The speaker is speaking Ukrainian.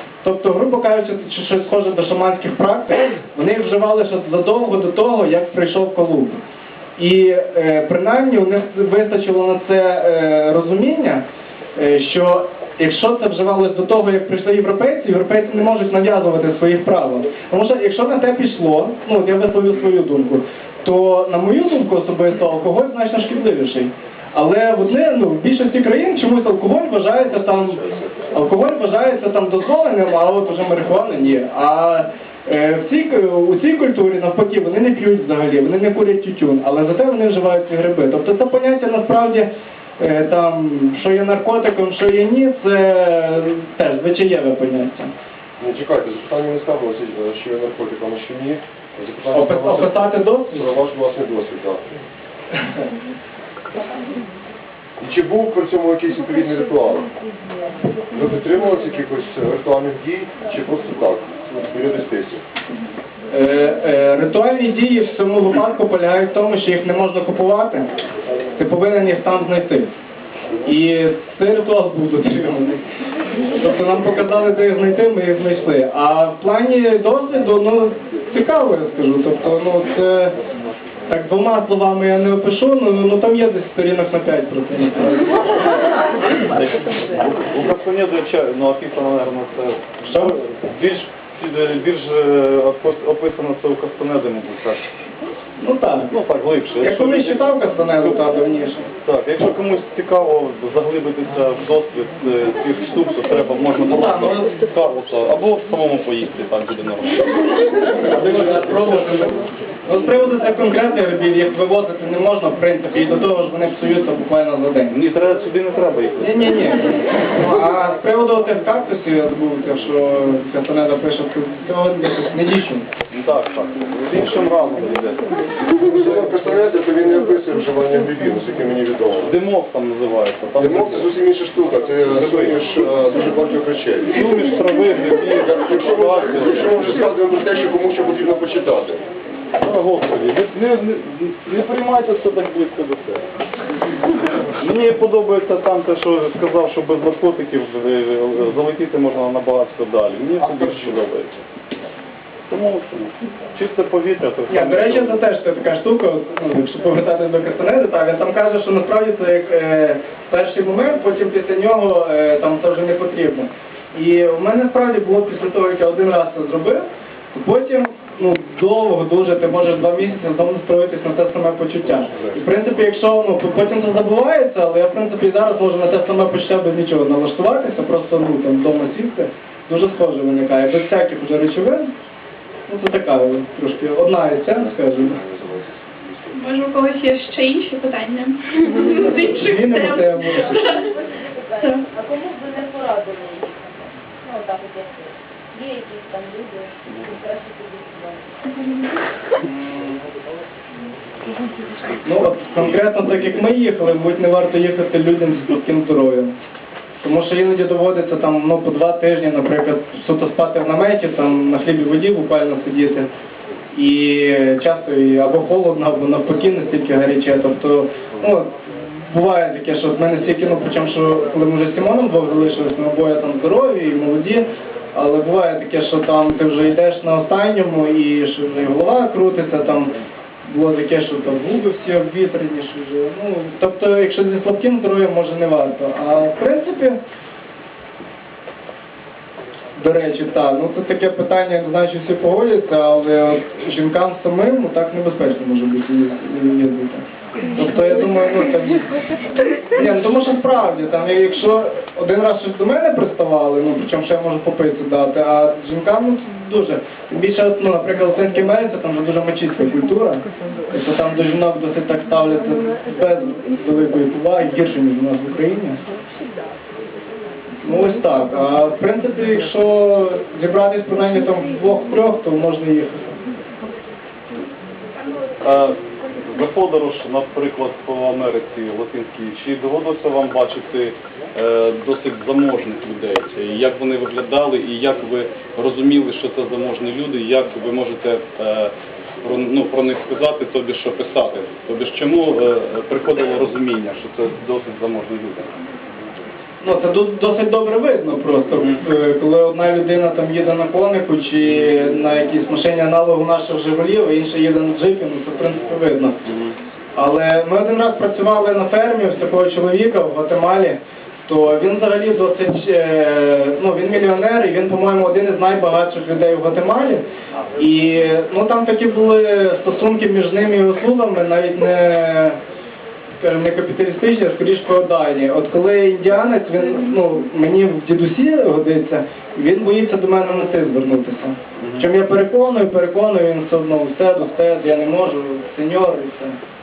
тобто, грубо кажучи, це щось схоже до шаманських практик, вони їх вживали ще задовго до того, як прийшов Колумб. І е, принаймні у них вистачило на це е, розуміння, що якщо це вживалось до того, як прийшли європейці, європейці не можуть нав'язувати своїх правил. Тому що якщо на те пішло, ну я висловив свою думку, то на мою думку особисто алкоголь значно шкідливіший. Але вони, ну, в більшості країн чомусь алкоголь вважається там, алкоголь вважається там дозволеним, а от уже марихуана ні. А е, в цій, у цій культурі навпаки вони не п'ють взагалі, вони не курять тютюн, але зате вони вживають ці гриби. Тобто це поняття насправді е, там, що є наркотиком, що є ні, це теж звичаєве поняття. Не чекайте, запитання не ставилося, е, що є наркотиком, а що ні. Запитання Опис- ставилося описати досвід? Про ваш власний досвід, так. І чи був при цьому якийсь відповідний ритуал? Ви дотримувалися якихось е, ритуальних дій, чи просто так, періодистиці? Е, е, ритуальні дії в цьому випадку полягають в тому, що їх не можна купувати, ти повинен їх там знайти. І цей ритуал був дотриманий. Тобто нам показали, де їх знайти, ми їх знайшли. А в плані досвіду, ну, цікаво, я скажу. Тобто, ну, це так двома словами я не опишу, ну, ну там є десь сторінок на 5 про це. насправді. У Кастанеду, ну Афіфа, наверное, це Що? більш більш е, опис- описано це у Кастанеди, мабуть, так. Ну так. Ну так, глибше. Я Якщо- колись читав Кастанеду та давніше. Так, якщо комусь цікаво заглибитися в досвід е, цих штук, то треба можна Ну, так, просто ну, або самому поїсти, так буде нормально. Спробувати. Ну, з приводу цих конкретних робіт, їх вивозити не можна, в принципі, і до того ж вони псуються буквально за день. Ні, треба сюди не треба їх. Ні, ні, ні. А з приводу тих кактусів, я забувся, що Кастанеда пише, що сьогодні якось не дійсно. Так, так. Іншим разом йде. Стосовно Кастанеди, то він не описує вживання бібі, наскільки мені відомо. Димок там називається. Там Димок це зовсім інша штука, це суміш е, дуже багатьох речей. суміш трави, грибів, Якщо ми, якщо ми вже згадуємо про те, що комусь ще потрібно почитати. О, Господи, не, не, не, приймайте це так близько до себе. Мені подобається там те, що сказав, що без наркотиків е, залетіти можна набагато далі. Мені це більше подобається. Тому чисте повітря, то Ні, до речі, це теж така штука, от, ну, якщо повертатись до Кастанеди, так, він там каже, що насправді це як е, перший момент, потім після нього е, там це вже не потрібно. І в мене справді було після того, як я один раз це зробив, то потім ну, довго дуже ти можеш два місяці знову настроїтись на те саме почуття. І в принципі, якщо ну, потім це забувається, але я в принципі і зараз можу на те саме почуття без нічого налаштуватися, просто ну, там, вдома сісти, дуже схоже виникає, без всяких вже речовин. Ну, це така трошки одна цен, скажімо. Може, у когось є ще інші питання? З інших Змінимо тем. тему. А кому б ви не порадили? Ну, так от як є якісь там люди, які краще підійшли. Ну, от конкретно так як ми їхали, мабуть, не варто їхати людям з слабким здоров'ям. Тому що іноді доводиться там ну, по два тижні, наприклад, суто спати в наметі, там на хлібі воді буквально сидіти. І часто і або холодно, або навпаки настільки гаряче. Тобто, ну, буває таке, що в мене стільки, ну причому, що коли ми вже з Сімоном двох залишились, ми обоє там здорові і молоді. Але буває таке, що там ти вже йдеш на останньому і що вже і голова крутиться, там було таке, що там губи всі обвітрені, що вже. Ну, тобто, якщо зі слабким здоров'ям, може не варто. А в принципі, до речі, так, ну це таке питання, як знаю, всі погодяться, але от жінкам самим ну, так небезпечно може бути їздити. Тобто я думаю, ну там. Ні, ну тому що справді, там, якщо один раз щось до мене приставали, ну причому що я можу попити дати, а жінкам ну дуже. Більше, ну, наприклад, в Америці там вже дуже мачистська культура. Тобто там до жінок досить так ставляться без великої поваги, гірше, ніж у нас в Україні. Ну ось так. А в принципі, якщо зібратись принаймні там двох-трьох, то можна їхати. За подорож, наприклад, по Америці Латинській, чи доводилося вам бачити е, досить заможних людей? Як вони виглядали, і як ви розуміли, що це заможні люди, як ви можете е, про, ну, про них сказати, тобі що писати? Тобі ж чому е, приходило розуміння, що це досить заможні люди? Ну, це тут досить добре видно просто, Е, коли одна людина там їде на конику чи на якійсь машині аналогу наших Жигулів, а інша їде на джипі, ну це в принципі видно. Але ми один раз працювали на фермі ось такого чоловіка в Гватемалі, то він взагалі досить, е, ну він мільйонер, і він, по-моєму, один із найбагатших людей в Гватемалі. І ну там такі були стосунки між ним і його слугами, навіть не скажімо, не капіталістичні, а скоріш феодальні. От коли індіанець, він ну мені в дідусі годиться, він боїться до мене на ти звернутися. Чим я переконую, переконую, він все одно все, до все, я не можу, сеньор і все.